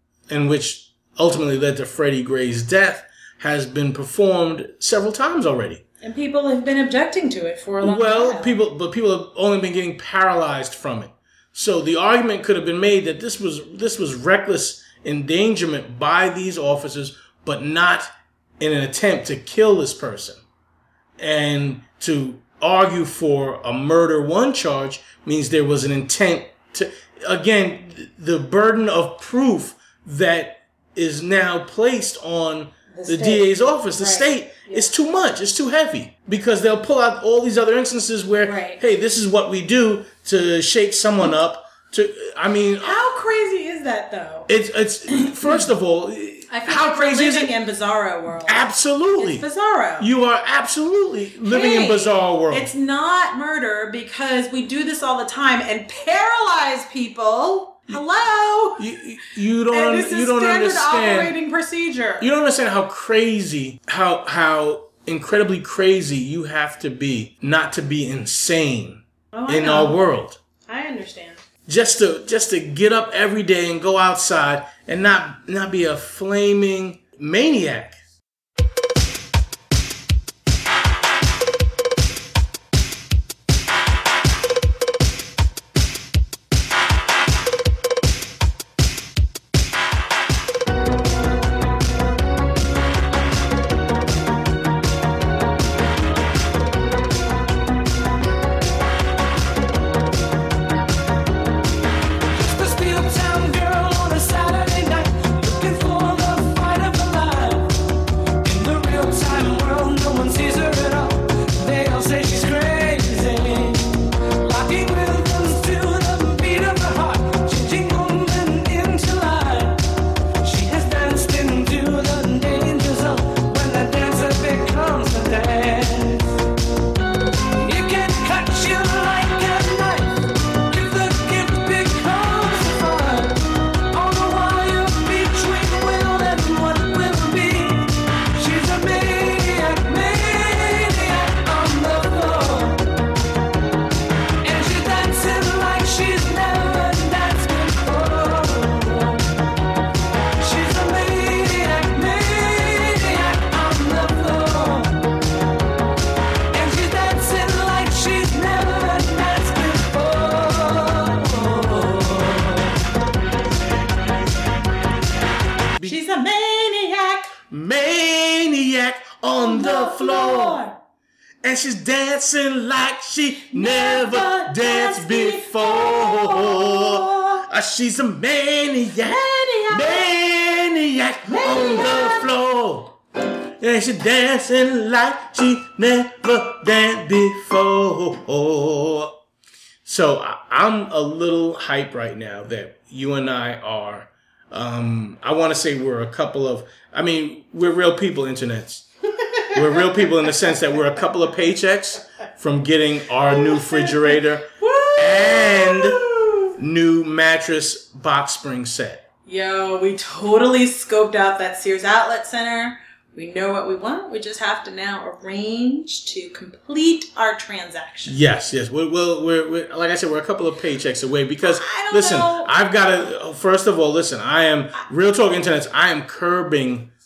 in which ultimately led to Freddie Gray's death, has been performed several times already. And people have been objecting to it for a long well, while. people, but people have only been getting paralyzed from it. So the argument could have been made that this was this was reckless endangerment by these officers, but not in an attempt to kill this person. And to argue for a murder one charge means there was an intent to. Again, th- the burden of proof that is now placed on the, state. DA's office, the Right. state, it's too much. It's too heavy because they'll pull out all these other instances where, Right. hey, this is what we do to shake someone up. To I mean, How crazy is that, though? it's it's first of all, I feel how like we're crazy is living it? in Bizarro world? Absolutely, It's Bizarro. you are absolutely living Hey, in bizarre world. It's not murder because we do this all the time and paralyze people. Hello? you, you- you And don't this you is don't standard understand. operating procedure. You don't understand how crazy, how how incredibly crazy you have to be not to be insane Oh, I in know. our world. I understand. just to just to get up every day and go outside and not not be a flaming maniac. The Steeltown girl on a Saturday night, looking for the fight of her life. In the real-time world, no one sees her at all. They all say she's crazy. Locking rhythms to the beat of her heart, changing woman into life. She has danced into the danger zone when the dancer becomes the dance. You can cut you like a knife. If the gift becomes a fun, all the while between will and what will be. She's a maniac, maniac on the floor, and she's dancing like she's never danced before. She's a maniac, maniac on the floor. And she's dancing like she's never danced before. She's a maniac Oh, Maniac on the floor. And she's dancing like she never danced before. Ah, She's a maniac, Maniac. maniac on the floor. And she's dancing like she never danced before. So I- I'm a little hype right now that you and I are. Um, I want to say we're a couple of. I mean, we're real people, internets. we're real people in the sense that we're a couple of paychecks from getting our new refrigerator and new mattress box spring set. Yo, we totally scoped out that Sears Outlet Center. We know what we want. We just have to now arrange to complete our transaction. Yes, yes. We're, we're, we're, we're like I said, we're a couple of paychecks away because I don't listen, know. I've got to. First of all, listen, I am real talk internet. I am curbing